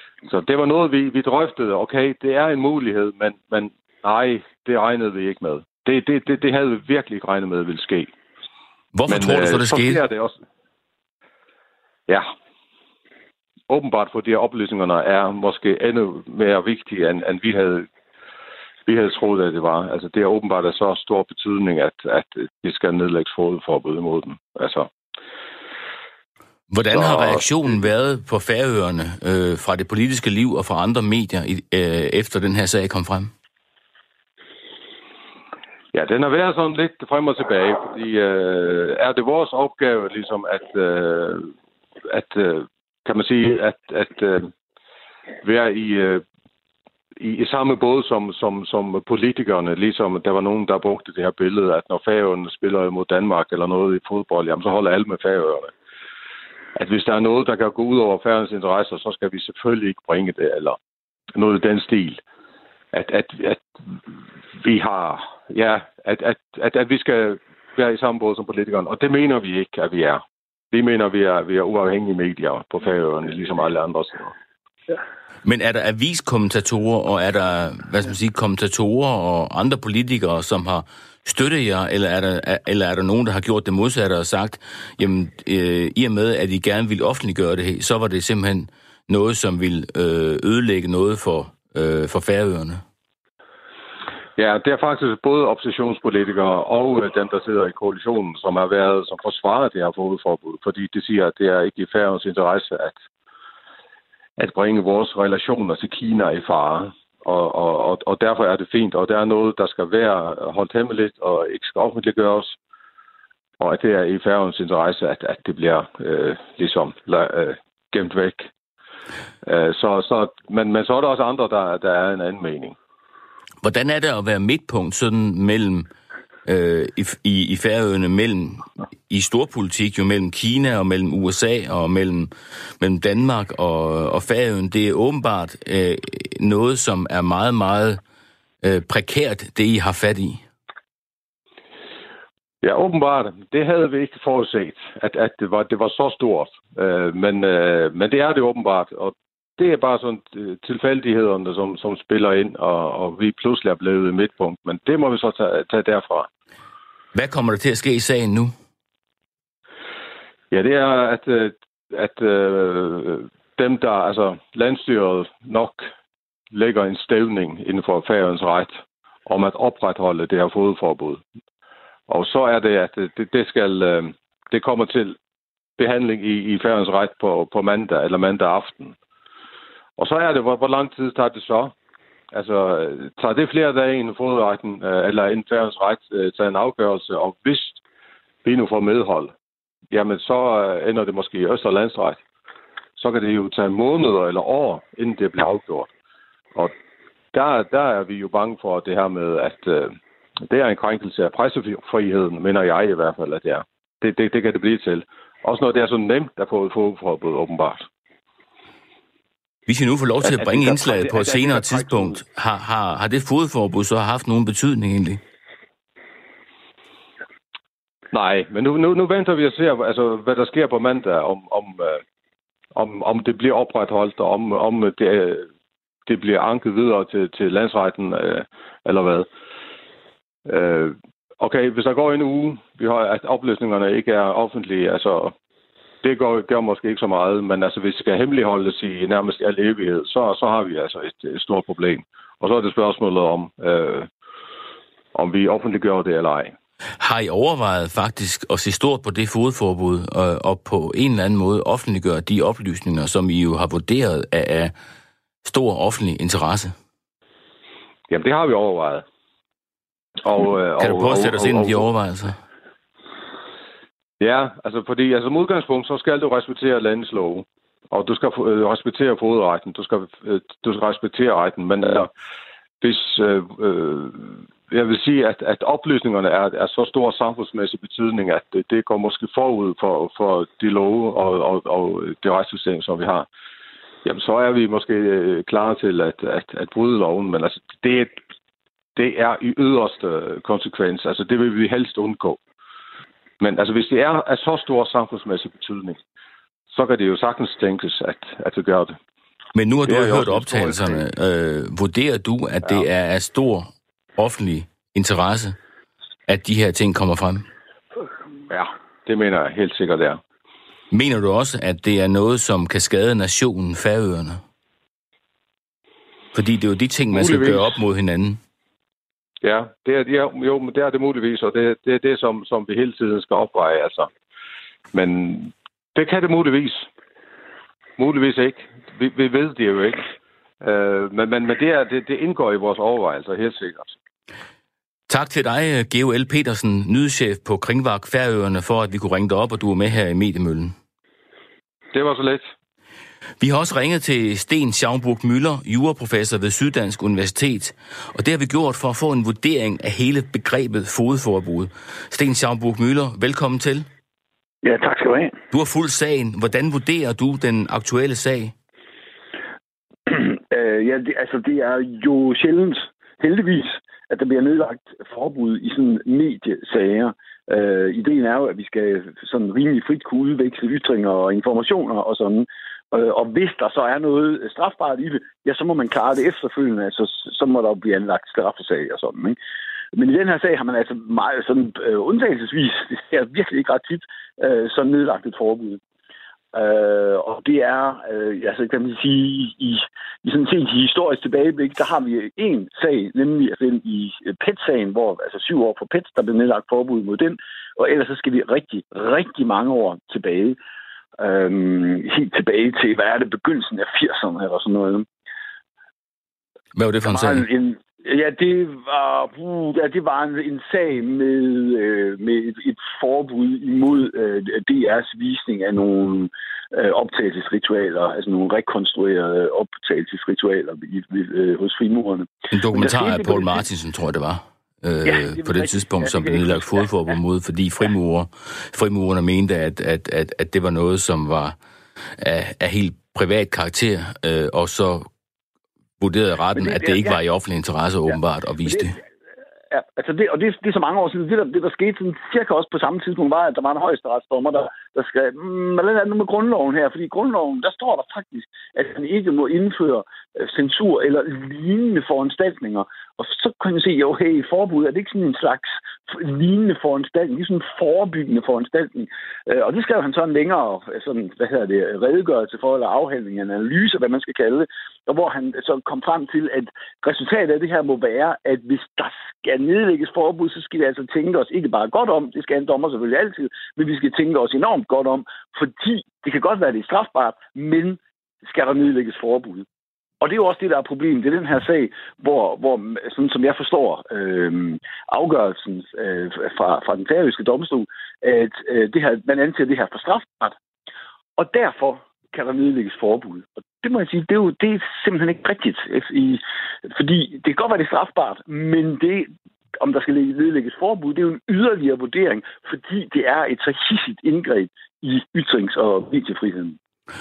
Så det var noget, vi, vi drøftede. Okay, det er en mulighed, men, men nej, det regnede vi ikke med. Det, det, det, det havde vi virkelig ikke regnet med, ville ske. Hvorfor men, tror du så, øh, det skete? Det også. Ja, åbenbart fordi oplysningerne er måske endnu mere vigtige, end, end vi havde vi havde troet, at det var. Altså, det er åbenbart af så stor betydning, at, at det skal nedlægges forbud imod dem. Altså, Hvordan så... har reaktionen været på Færøerne øh, fra det politiske liv og fra andre medier, øh, efter den her sag kom frem? Ja, den har været sådan lidt frem og tilbage, fordi øh, er det vores opgave ligesom at, øh, at øh, kan man sige, at, at øh, være i, øh, i, i samme båd som, som, som politikerne, ligesom der var nogen, der brugte det her billede, at når Færøerne spiller imod Danmark eller noget i fodbold, jamen så holder alle med Færøerne. At hvis der er noget, der kan gå ud over Færøernes interesser, så skal vi selvfølgelig ikke bringe det, eller noget i den stil. At, at, at vi har, ja, at, at, at, at vi skal være i samme båd som politikerne, og det mener vi ikke, at vi er. Vi mener, vi er, vi er uafhængige medier på Færøerne, ligesom alle andre steder. Ja. Men er der aviskommentatorer, og er der, hvad skal man sige, kommentatorer og andre politikere, som har støttet jer, eller er der, eller er der nogen, der har gjort det modsatte og sagt, jamen, øh, i og med, at I gerne vil offentliggøre det, så var det simpelthen noget, som vil øh, ødelægge noget for, øh, for Færøerne? Ja, det er faktisk både oppositionspolitikere og øh, dem, der sidder i koalitionen, som har været, som forsvarer det her fodforbud, fordi det siger, at det er ikke i færøens interesse at, at bringe vores relationer til Kina i fare. Og, og, og derfor er det fint, og der er noget, der skal være holdt hemmeligt og ikke skal offentliggøres. Og at det er i færgens interesse, at, at det bliver øh, ligesom øh, gemt væk. Øh, så, så, men, men så er der også andre, der, der er en anden mening. Hvordan er det at være midtpunkt sådan mellem øh, i, i, i færøerne mellem i storpolitik jo mellem Kina og mellem USA og mellem, mellem Danmark og, og Færøen. Det er åbenbart øh, noget, som er meget, meget øh, prekært, det I har fat i. Ja, åbenbart. Det havde vi ikke forudset, at, at det, var, det var så stort. Øh, men, øh, men det er det åbenbart, og det er bare sådan øh, tilfældighederne, som, som spiller ind, og, og vi pludselig er blevet midtpunkt. Men det må vi så tage, tage derfra. Hvad kommer der til at ske i sagen nu? Ja, det er, at, øh, at øh, dem, der, altså landstyret nok lægger en stævning inden for færgens ret om at opretholde det her fodforbud. Og så er det, at det, det skal, øh, det kommer til behandling i, i færgens ret på, på mandag eller mandag aften. Og så er det, hvor, hvor lang tid tager det så? Altså, tager det flere dage inden fodretten, øh, eller inden færgens ret, øh, tager en afgørelse, og hvis vi nu får medhold, jamen så øh, ender det måske i Østerlandsret. Så kan det jo tage måneder eller år, inden det bliver afgjort. Og der, der er vi jo bange for det her med, at øh, det er en krænkelse af pressefriheden, mener jeg i hvert fald, at det er. Det, det, det kan det blive til. Også når det er så nemt at få et fodforbud, åbenbart. Hvis I nu får lov til at, at bringe at, indslaget at, på et senere tidspunkt, har, har, har det fodforbud så haft nogen betydning egentlig? Nej, men nu, nu, nu venter vi og ser, altså, hvad der sker på mandag, om, om, øh, om, om det bliver opretholdt, og om, om det, det bliver anket videre til, til landsretten, øh, eller hvad. Øh, okay, hvis der går en uge, vi har, at oplysningerne ikke er offentlige, altså det gør, gør måske ikke så meget, men altså, hvis det skal hemmeligholdes i nærmest al evighed, så, så har vi altså et, et stort problem. Og så er det spørgsmålet om, øh, om vi offentliggør det eller ej. Har I overvejet faktisk at se stort på det fodforbud og, og på en eller anden måde offentliggøre de oplysninger, som I jo har vurderet af, af stor offentlig interesse? Jamen, det har vi overvejet. Og, øh, kan og, du prøve at sætte os ind i de overvejelser? Ja, altså fordi altså, som udgangspunkt, så skal du respektere landets love. Og du skal øh, respektere fodretten, du skal, øh, du skal respektere retten, men øh, hvis, øh, øh, jeg vil sige, at, at oplysningerne er, er så stor samfundsmæssig betydning, at det, det går måske forud for, for de love og, og, og det retssystem, som vi har. Jamen, så er vi måske øh, klar til at, at, at bryde loven, men altså, det, det er i yderste konsekvens. Altså, det vil vi helst undgå. Men altså, hvis det er af så stor samfundsmæssig betydning, så kan det jo sagtens tænkes, at, at det gør det. Men nu har du hørt optagelserne. Øh, vurderer du, at ja. det er af stor offentlig interesse, at de her ting kommer frem? Ja, det mener jeg helt sikkert, det er. Mener du også, at det er noget, som kan skade nationen, Færøerne? Fordi det er jo de ting, man Muligvis. skal gøre op mod hinanden. Ja, det er, ja, jo, det er det muligvis, og det, det er det, som, som vi hele tiden skal opveje. Altså. Men det kan det muligvis. Muligvis ikke. Vi, vi ved det jo ikke. Uh, men men, men det, er, det, det indgår i vores overvejelser, helt sikkert. Tak til dig, Geo L. Petersen, nyhedschef på Kringvak Færøerne, for at vi kunne ringe dig op, og du er med her i Mediemøllen. Det var så let. Vi har også ringet til Sten Schaumburg Møller, juraprofessor ved Syddansk Universitet, og det har vi gjort for at få en vurdering af hele begrebet fodforbud. Sten Schaumburg Møller, velkommen til. Ja, tak skal du have. Du har fuld sagen. Hvordan vurderer du den aktuelle sag? uh, ja, det, altså det er jo sjældent, heldigvis, at der bliver nedlagt forbud i sådan mediesager. Uh, ideen er jo, at vi skal sådan rimelig frit kunne udveksle ytringer og informationer og sådan. Øh, og hvis der så er noget strafbart i det, ja, så må man klare det efterfølgende. Altså, så må der jo blive anlagt straffesag og sådan. Ikke? Men i den her sag har man altså meget sådan øh, undtagelsesvis, det er virkelig ikke ret tit, øh, sådan nedlagt et forbud. Øh, og det er, øh, altså kan man sige, i, i sådan set i historisk tilbageblik, der har vi en sag, nemlig altså den i øh, PET-sagen, hvor altså syv år på PET, der blev nedlagt forbud mod den, og ellers så skal vi rigtig, rigtig mange år tilbage. Øh, helt tilbage til, hvad er det, begyndelsen af 80'erne eller sådan noget. Hvad var det for en sag? En, Ja, det var, uh, ja, det var en, en sag med, øh, med et, et forbud imod øh, DR's visning af nogle øh, optagelsesritualer, altså nogle rekonstruerede optagelsesritualer i, øh, hos frimurerne. En dokumentar af Paul Martinsen, tror jeg det var. Øh, ja, det på det tidspunkt, ja, som blev nedlagt fodforbud ja, mod, fordi frimurer, frimurerne mente, at, at, at, at det var noget, som var af, af helt privat karakter, øh, og så vurderede retten, det, at det ikke ja, var i offentlig interesse åbenbart at vise det. Ja, altså det, og det, det er så mange år siden. Det der, det, der skete sådan cirka også på samme tidspunkt, var, at der var en højesteretsdommer, der, der skrev, mm, hvad er det med grundloven her? Fordi i grundloven, der står der faktisk, at man ikke må indføre øh, censur eller lignende foranstaltninger. Og så kan man se, jo, hey, forbud, er det ikke sådan en slags lignende foranstaltning, ligesom sådan en forebyggende foranstaltning. Øh, og det skrev han så en længere øh, sådan, hvad hedder det, redegørelse for, eller afhandling, en analyse, hvad man skal kalde det, og hvor han så kom frem til, at resultatet af det her må være, at hvis der skal nedlægges forbud, så skal vi altså tænke os ikke bare godt om, det skal en dommer selvfølgelig altid, men vi skal tænke os enormt godt om, fordi det kan godt være, at det er strafbart, men skal der nedlægges forbud. Og det er jo også det, der er problemet. Det er den her sag, hvor, hvor sådan som jeg forstår øh, afgørelsen øh, fra, fra den færøske domstol, at øh, det her, man anser det her for strafbart. Og derfor kan der nedlægges forbud. Og det må jeg sige, det er jo det er simpelthen ikke rigtigt. I, fordi det kan godt være, det er strafbart, men det, om der skal nedlægges forbud, det er jo en yderligere vurdering, fordi det er et så hissigt indgreb i ytrings- og mediefriheden.